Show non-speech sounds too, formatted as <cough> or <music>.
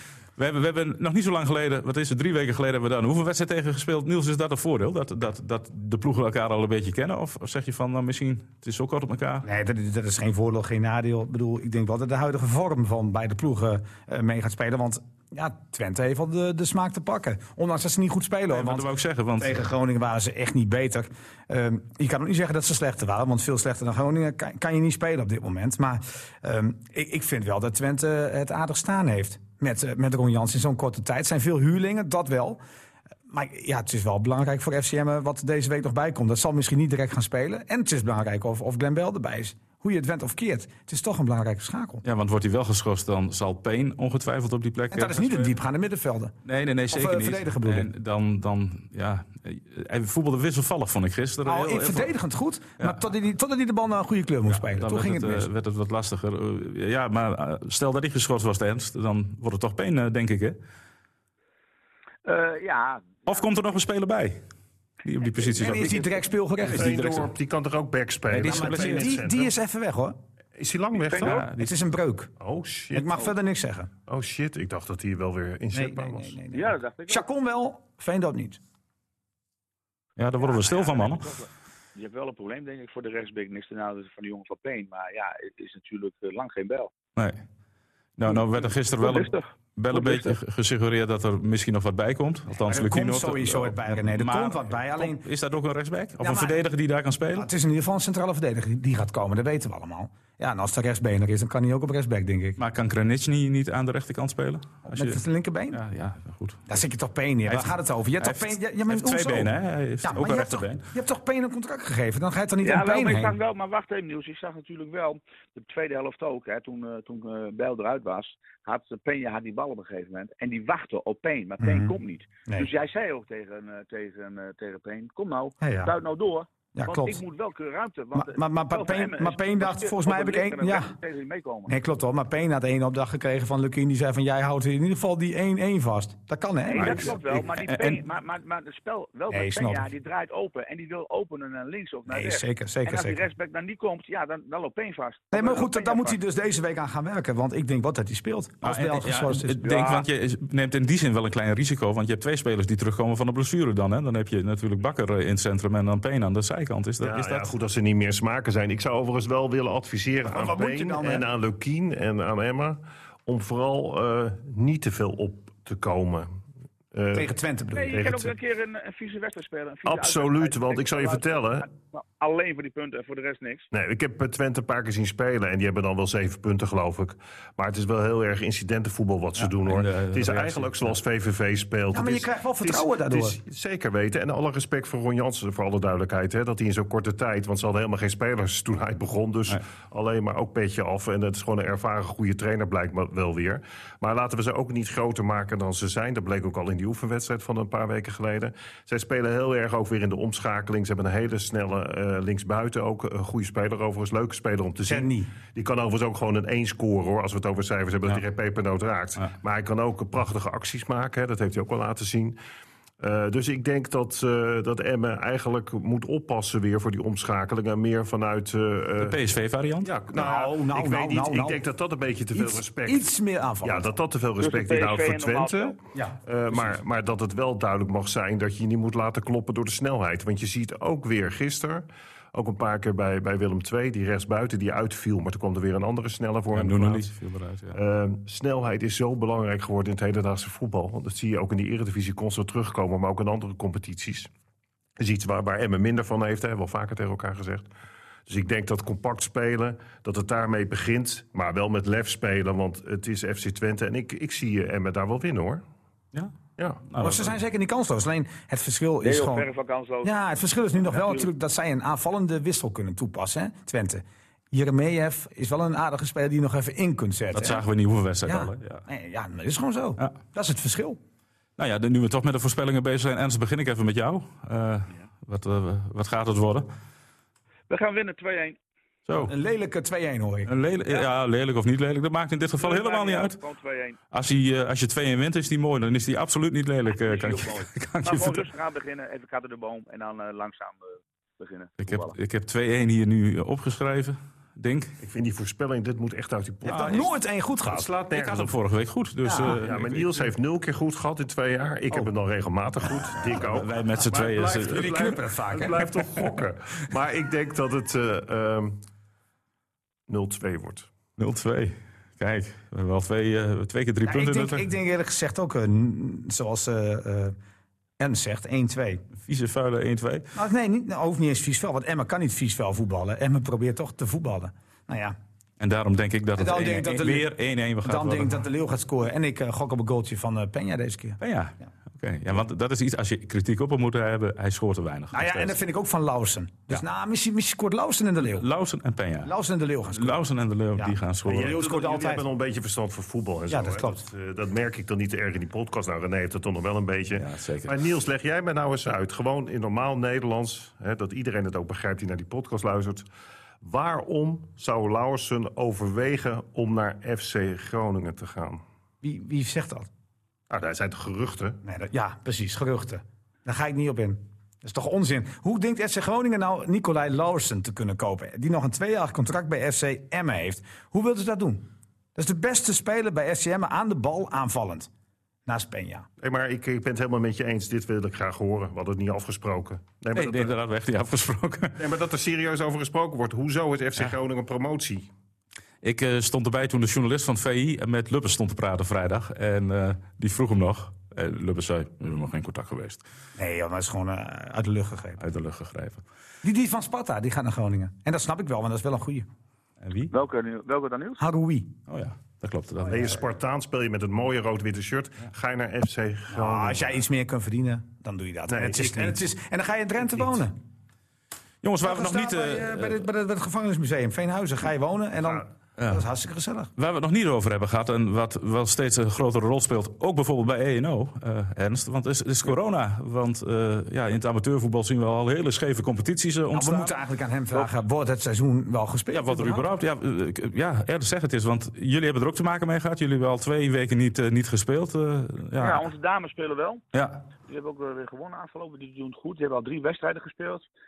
We hebben, we hebben nog niet zo lang geleden, wat is het, drie weken geleden hebben we daar een oefenwedstrijd tegen gespeeld. Niels, is dat een voordeel? Dat, dat, dat de ploegen elkaar al een beetje kennen? Of zeg je van, nou misschien, het is zo kort op elkaar? Nee, dat, is- dat is geen voordeel, geen nadeel. Ik bedoel, ik denk wel dat de huidige vorm van beide ploegen eh, mee gaat spelen. Want ja, Twente heeft al de, de smaak te pakken. Ondanks dat ze niet goed spelen. hoor, Nee, want want dat wou ik zeggen, want <laughs> tegen Groningen waren ze echt niet beter. Ehm, je kan ook niet zeggen dat ze slechter waren. Want veel slechter dan Groningen kan, kan je niet spelen op dit moment. Maar ehm, ik, ik vind wel dat Twente eh, het aardig staan heeft. Met, eh, met Ron Jans in zo'n korte tijd. Het zijn veel huurlingen, dat wel. Maar ja, het is wel belangrijk voor FCM wat er deze week nog bij komt. Dat zal misschien niet direct gaan spelen. En het is belangrijk of, of Glenn Bell erbij is. Hoe je het went of keert. Het is toch een belangrijke schakel. ja, want wordt hij wel geschorst, dan zal Payne ongetwijfeld op die plek... En dat eh, is niet een spelen. diepgaande middenvelden. Nee, nee, nee, zeker eh, niet. verdediger bedoel ik. En dan, dan, ja, eh, hij voetbalde wisselvallig, vond ik gisteren. Nou, Heel- heel- verdedigend goed. Maar totdat hij, totdat hij de bal naar een goede kleur moest spelen. Dan Toen werd ging het, het eh, mis. werd het wat lastiger. Eh, ja, maar eh, stel dat ik geschorst was, Ernst, dan wordt het toch pijn, eh, denk ik, hè? Eh, ja, Of komt er nog een speler bij? Die op die positie En zat. is hij direct speelgerecht? die direct- Veendorp, die kan toch ook back spelen? Nee, die is Ja, maar geblesseerd. Peña Die, centrum. die is even weg hoor. Is hij lang weg dan? Ja, die- Het is een breuk. Oh Ik shit. mag verder niks zeggen. Oh shit, ik dacht dat hij wel weer inzetbaar was. ja, dat dacht ik ook. Chacon wel, Veendorp niet. ja, daar worden we stil van, mannen. Je hebt wel een probleem, denk ik, voor de rechtsback. Niks ten nadele van de jongen van Peen. Maar ja, het is natuurlijk eh, lang geen bel. Nee. Nou, nou werd er gisteren wel een, Rustig. wel een Goed beetje gesuggereerd dat er misschien nog wat bij komt. Althans, Er komt Lucchino- sowieso wat bij René. Er Maar- komt wat bij. Alleen, Is dat ook een rechtsback? Of maar- een verdediger die daar kan spelen? het is in ieder geval een centrale verdediger die- die gaat komen. Dat weten we allemaal. Ja, en als de rechtsbener is, dan kan hij ook op rechtsback, denk ik. Maar kan Kranich niet, niet aan de rechterkant spelen? Als Met je, het linkerbeen? ja, ja, goed. Daar zit je toch peen neer. Waar gaat het over? Je hebt Hij toch heeft- peen... Ja, ja, hij maar heeft twee hoezo? benen, hè? Hij heeft Ja, ook maar een je hebt, toch, rechterbeen. je hebt toch peen een contract gegeven? Dan gaat het toch niet Ja, om wel, peen maar, ik zag heen? wel, maar wacht even nieuws. Ik zag natuurlijk wel, de tweede helft ook, hè, toen, eh toen eh, Bijl eruit was, had eh, Peña had die bal op een gegeven moment. En die wachtte op Peen, maar Peen komt niet. Mhm. Nee. Dus jij zei ook tegen, eh, tegen, eh, tegen Peen, kom nou, Ja, ja. stuit nou door. Ja, want klopt. ik moet wel kunnen ruimte. Want Maar- eh, maar- maar wel voor Peen- Emmen is- maar Peen dacht, is- volgens mij heb ik één- Dan ja. kan ik tegen hem meekomen. Nee, klopt wel. Maar Peen had één opdracht gekregen van Lukien. Die zei van, jij houdt in ieder geval die 1-1 vast. Dat kan, hè? Nee, Maar dat ik- klopt wel, ik- maar, die en- Peen, maar, maar, maar het spel wel Nee, met snap Peña, ik. die draait open en die wil openen naar links of naar Nee, rechts. zeker, en zeker, als die zeker. rechtsback dan niet komt, ja, dan, dan loopt Peen vast. Nee, maar Dan loopt goed, daar Peña moet hij vast. dus deze week aan gaan werken. Want ik denk wat dat hij speelt. Als Nou, en- Bel ja, geschorst is. ik denk, Ja. want je is- neemt in die zin wel een klein risico. Want je hebt twee spelers die terugkomen van de blessure dan. Hè? Dan heb je natuurlijk Bakker eh, in het centrum en dan Peen aan de zijkant. Is dat, Ja, is ja, dat... goed als ze niet meer smaken zijn. Ik zou overigens wel willen adviseren aan wat moet je Been dan, hè? en aan Lukien en aan Emma... om vooral eh, niet te veel op te komen. Eh, Tegen Twente bedoel Nee, ik. je kan ook Tegen een keer een, een vieze wedstrijd spelen. een vieze Absoluut, uitwedstrijd. want ik zal je vertellen... Nou, Alleen voor die punten en voor de rest niks. Nee, ik heb eh, Twente een paar keer zien spelen en die hebben dan wel zeven punten, geloof ik. Maar het is wel heel erg incidentenvoetbal wat ze doen, hoor. en de- de het is reactie. eigenlijk zoals VVV speelt. Ja, maar Het je is- krijgt wel het is- vertrouwen het daardoor. is zeker weten. En alle respect voor Ron Jansen, voor alle duidelijkheid. Hè, dat hij in zo'n korte tijd, want ze hadden helemaal geen spelers toen hij begon. Dus alleen maar ook petje af. En dat is gewoon een ervaren goede trainer, blijkt maar wel weer. Maar laten we ze ook niet groter maken dan ze zijn. Dat bleek ook al in die oefenwedstrijd van een paar weken geleden. Zij spelen heel erg ook weer in de omschakeling. Ze hebben een hele snelle eh linksbuiten ook. Een goede speler overigens, leuke speler om te zien. Kenny. Die kan overigens ook gewoon een 1 scoren hoor. Als we het over cijfers hebben, dat hij geen pepernoot raakt. Maar hij kan ook prachtige acties maken. Hè. Dat heeft hij ook wel laten zien. Eh, dus ik denk dat, eh dat Emmen eigenlijk moet oppassen weer voor die omschakeling. En meer vanuit... eh, eh, PSV-variant? ja, nou, Nou, nou, ik weet nou, niet. nou, Ik nou. denk dat dat een beetje te veel Iets, respect... iets meer aanval. ja, dat dat te veel respect PSV inhoudt voor en normaal Twente. Ja. Eh, maar, maar dat het wel duidelijk mag zijn dat je je niet moet laten kloppen door de snelheid. Want je ziet ook weer gisteren, ook een paar keer bij, bij Willem II, die rechtsbuiten die uitviel. Maar toen kwam er weer een andere snelle voor. Ja, in de doen er plaats. niet veel eruit. Ja. Eh, snelheid is zo belangrijk geworden in het hedendaagse voetbal. Want dat zie je ook in de Eredivisie constant terugkomen, maar ook in andere competities. Dat is iets waar, waar Emmen minder van heeft, hebben we al vaker tegen elkaar gezegd. Dus ik denk dat compact spelen, dat het daarmee begint. Maar wel met lef spelen, want het is FC Twente. En ik, ik zie eh, Emmen daar wel winnen hoor. Ja? Ja. Nou, Maar ze zijn zeker niet kansloos. Alleen het verschil Heel is verre gewoon... van kansloos. Ja, het verschil is nu nog wel natuurlijk dat zij een aanvallende wissel kunnen toepassen, hè, Twente. Jeremejeff is wel een aardige speler die je nog even in kunt zetten. dat hè. zagen we in die oefenwedstrijd al. ja. hè? Ja. Nee, ja, dat is gewoon zo. Ja. Dat is het verschil. Nou ja, de- nu we toch met de voorspellingen bezig zijn. Ernst, begin ik even met jou. Eh, wat, eh, wat gaat het worden? We gaan winnen 2-1. Zo. Een lelijke 2-1 hoor ik. Een lelijk, ja. lelijk of niet lelijk, dat maakt in dit geval helemaal niet uit. Gewoon 2-1. Als, hij, eh, als je 2 in wint, is die mooi. Dan is die absoluut niet lelijk. eh, kan ik, Heel mooi. <laughs> kan ik je Maar gewoon vertellen. rustig aan beginnen, even katten de boom en dan eh, langzaam eh, beginnen. Ik heb, voetballen. ik heb 2-1 hier nu eh, opgeschreven. Denk. Ik vind die voorspelling, dit moet echt uit die pot. Je hebt nog nooit één goed gehad. slaat Ik had nergens hem op. vorige week goed. Dus, Ja. eh, Ja, maar ik- Niels heeft nul keer goed gehad in twee jaar. Ik heb hem dan regelmatig goed. Dik ook. wij met z'n Maar het tweeën. blijft- eh, het blijft- knipperen vaak, hè? Het blijft toch gokken. Maar ik denk dat het eh, ehm, 0-2 wordt. 0-2. Kijk, we hebben wel twee, eh, twee keer drie Ja, ik, punten. denk, Dat- ik denk eerlijk gezegd ook, eh, n- zoals eh eh, Em zegt, 1-2. Vieze, vuile 1-2. Nou, nee, niet, nou, hoeft niet eens vies vel. Want Emma kan niet vies vel voetballen. Emma probeert toch te voetballen. Nou ja, En daarom denk ik dat het dan 1-1 denk ik dat de- weer 1-1 we gaan dan denk ik dat de Leeuw gaat scoren. En ik eh, gok op een goaltje van eh Peña deze keer. Ja, Oh ja. Oké. ja, want dat is iets, als je kritiek op hem moet hebben, hij scoort te weinig. Nou ja, en dat vind ik ook van Lausen. Dus nou, misschien, misschien scoort Lausen en de Leeuw. Lausen en Peña. Lausen en de Leeuw gaan scoren. Lausen en de Leeuw, Ja. die gaan scoren. Ja, Leeuw scoort Jullie altijd. hebben al een beetje verstand voor voetbal. En zo, dat hè. klopt. Dat, eh, dat merk ik dan niet erg in die podcast. Nou, René heeft dat toch nog wel een beetje. Ja, zeker. Maar Niels, leg jij mij nou eens uit. Gewoon in normaal Nederlands. Hè, dat iedereen het ook begrijpt die naar die podcast luistert. Waarom zou Lauwersen overwegen om naar FC Groningen te gaan? Wie, wie zegt dat? Nou, daar zijn toch geruchten. Nee, dat- Ja, precies, geruchten. Daar ga ik niet op in. Dat is toch onzin? Hoe denkt FC Groningen nou Nicolai Lausen te kunnen kopen? Die nog een tweejarig contract bij FC Emmen heeft. Hoe wilt u dat doen? Dat is de beste speler bij FC Emmen aan de bal aanvallend. Naast Peña. Nee, maar ik, ik ben het helemaal met je eens. Dit wil ik graag horen. We hadden het niet afgesproken. Nee, maar, Nee, dat, nee, dat hadden we echt niet afgesproken. nee, maar dat er serieus over gesproken wordt. Hoezo is FC Groningen promotie? Ik eh, stond erbij toen de journalist van het VI met Lubbers stond te praten vrijdag. En eh, die vroeg hem nog. En Lubbers zei, er is nog geen contact geweest. Nee, joh, dat is gewoon eh, uit de lucht gegrepen. Uit de lucht gegrepen. Die, die van Sparta, die gaat naar Groningen. En dat snap ik wel, want dat is wel een goeie. En wie? Welke, nu- welke dan nieuws? Haroui. Oh ja, dat klopt. Dat Ben je Spartaan, speel je met het mooie rood-witte shirt. Ga je naar FC Groningen. Ah, als jij iets meer kunt verdienen, dan doe je dat. Nee, en, het ik is, en, niet. het is, en dan ga je in Drenthe wonen. Jongens, waar we Dan nog niet... staat bij, eh, eh, bij, dit- bij, dit- bij het gevangenismuseum Veenhuizen ga je wonen. En dan, Ja, Dat is hartstikke gezellig. Waar we het nog niet over hebben gehad en wat wel steeds een grotere rol speelt, ook bijvoorbeeld bij ENO, eh, Ernst, want het is, het is corona. Want eh, ja, in het amateurvoetbal zien we al hele scheve competities eh, Nou, we ontstaan. moeten eigenlijk aan hem vragen, wordt het seizoen wel gespeeld? Ja, wat er überhaupt. Ja, eh, ik- ja eerlijk zeg het is, want jullie hebben er ook te maken mee gehad. Jullie hebben al twee weken niet, eh, niet gespeeld. eh, ja. Ja, Ja, onze dames spelen wel. ja. Die hebben ook wel weer gewonnen afgelopen. Die doen het goed. Die hebben al drie wedstrijden gespeeld.